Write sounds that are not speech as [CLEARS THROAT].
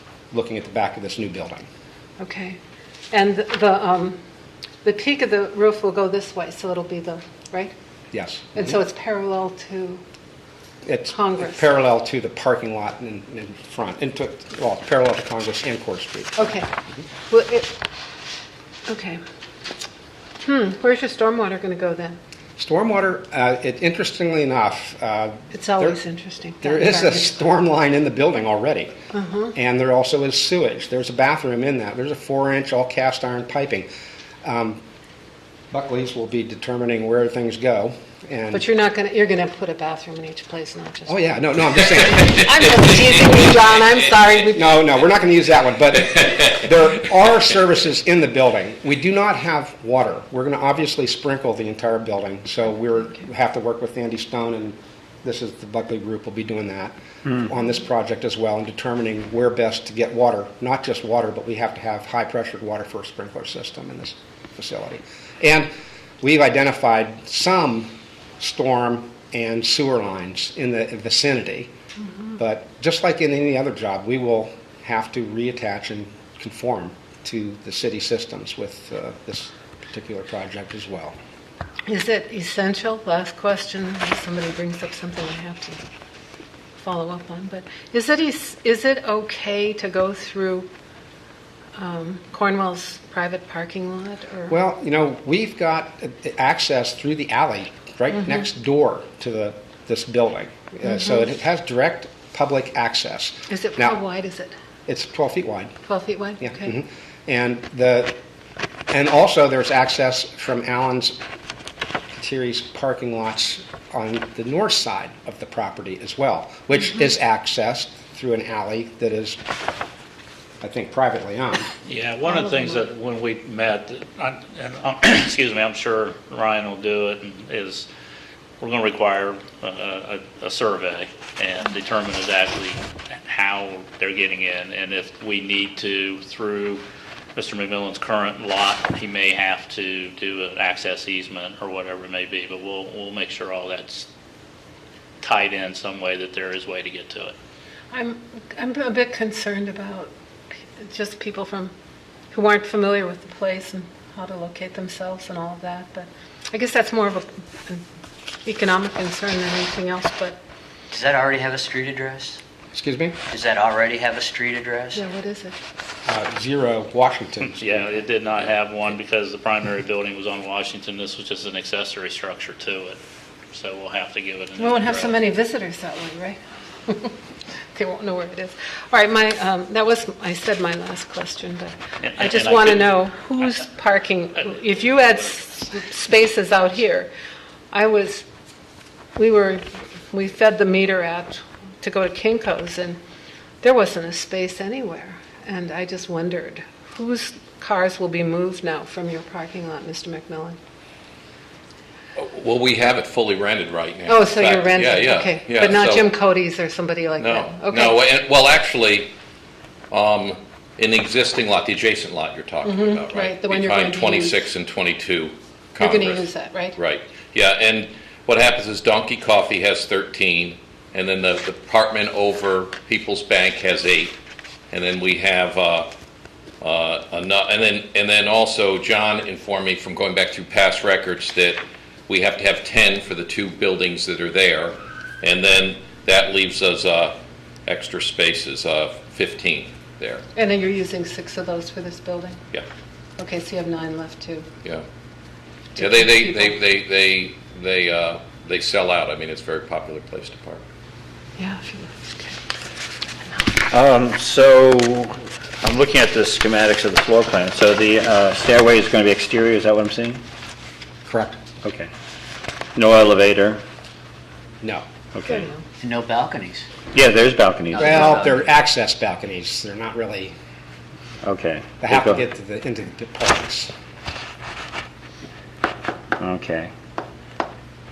looking at the back of this new building. Okay. And the, um, the peak of the roof will go this way, so it'll be the, right? Yes. And so it's parallel to, It's Congress. parallel to the parking lot in, in front, and to, well, parallel to Congress and Court Street. okay. Mhm. Well, it, okay. Hmm, where's your stormwater going to go then? Stormwater, uh, it- interestingly enough, uh, It's always There- interesting. there is a Sorry. storm line in the building already. Uh-huh. And there also is sewage. There's a bathroom in that. There's a four-inch all cast iron piping. Um, Buckley's will be determining where things go and. But you're not going to, you're going to put a bathroom in each place, not just. Oh, yeah, no, no, I'm just saying. I'm just teasing you, John, I'm sorry. We- No, no, we're not going to use that one, but there are services in the building. We do not have water. We're going to obviously sprinkle the entire building, so we're, we have to work with Andy Stone, and this is, the Buckley Group will be doing that on this project as well, and determining where best to get water, not just water, but we have to have high-pressured water for a sprinkler system in this facility. And we've identified some storm and sewer lines in the vicinity. Mm-hmm. But just like in any other job, we will have to reattach and conform to the city systems with uh, this particular project as well. Is it essential, last question, unless somebody brings up something I have to follow up on, but is it, es- is it okay to go through um, Cornwall's private parking lot? or Well, you know, we've got uh, access through the alley right Mm-hmm. next door to the, this building. Uh, So it has direct public access. Mm-hmm. Is it, Now, how wide is it? It's 12 feet wide. 12 feet wide? Yeah. Okay. mhm. And the, and also there's access from Allen's, Terry's parking lots on the north side of the property as well, which is accessed through an alley that is, I think, privately owned. Yeah, one of the things that when we met, I- and, um, [CLEARS THROAT] excuse me, I'm sure Ryan will do it, and is we're going to require uh, a, a survey and determine exactly how they're getting in, and if we need to, through Mr. McMillan's current lot, he may have to do an access easement or whatever it may be, but we'll, we'll make sure all that's tied in some way, that there is way to get to it. I'm, I'm a bit concerned about p- just people from, who aren't familiar with the place and how to locate themselves and all of that, but I guess that's more of a- an economic concern than anything else, but, Does that already have a street address? Excuse me? Does that already have a street address? yeah, what is it? Uh, Zero Washington. Yeah, it did not have one because the primary building was on Washington. This was just an accessory structure to it. So we'll have to give it a We new won't have so address. many visitors that way, right? [LAUGHS] They won't know where it is. All right, my, um, that was, I said my last question, but And- I just and I want to could- know who's parking, if you had s- spaces out here, I was, we were, we fed the meter at, to go to Kinko's, and there wasn't a space anywhere, and I just wondered, whose cars will be moved now from your parking lot, Mr. McMillan? Well, we have it fully rented right now. Oh, In so you're fact, renting? Yeah, yeah. Okay, yeah, but not so- Jim Cody's or somebody like that? No, Okay. no, and- well, actually, um, in the existing lot, the adjacent lot you're talking about, right? Mm-hmm. right, the one you're going Behind to 26 and 22 You're Congress. going to use that, right? Right, yeah, and what happens is Donkey Coffee has 13, and then the the apartment over People's Bank has eight, and then we have, uh, uh, ano- and then, and then also John informed me from going back through past records that we have to have 10 for the two buildings that are there, and then that leaves us uh, extra spaces, uh, 15 there, And then you're using six of those for this building? yeah, Okay, so you have nine left, too. yeah. Yeah, they, they, keep they, people. they, they, they uh, they sell out, I mean, it's a very popular place to park. Yeah, if you, okay. Um, So, I'm looking at the schematics of the floor plan. So the uh, stairway is going to be exterior, is that what I'm seeing? Correct? Okay. No elevator, No. okay. Oh, And no balconies? Yeah, there's balconies, Well, they're access balconies. They're not really, okay. they have to get to the, into the parks. Okay.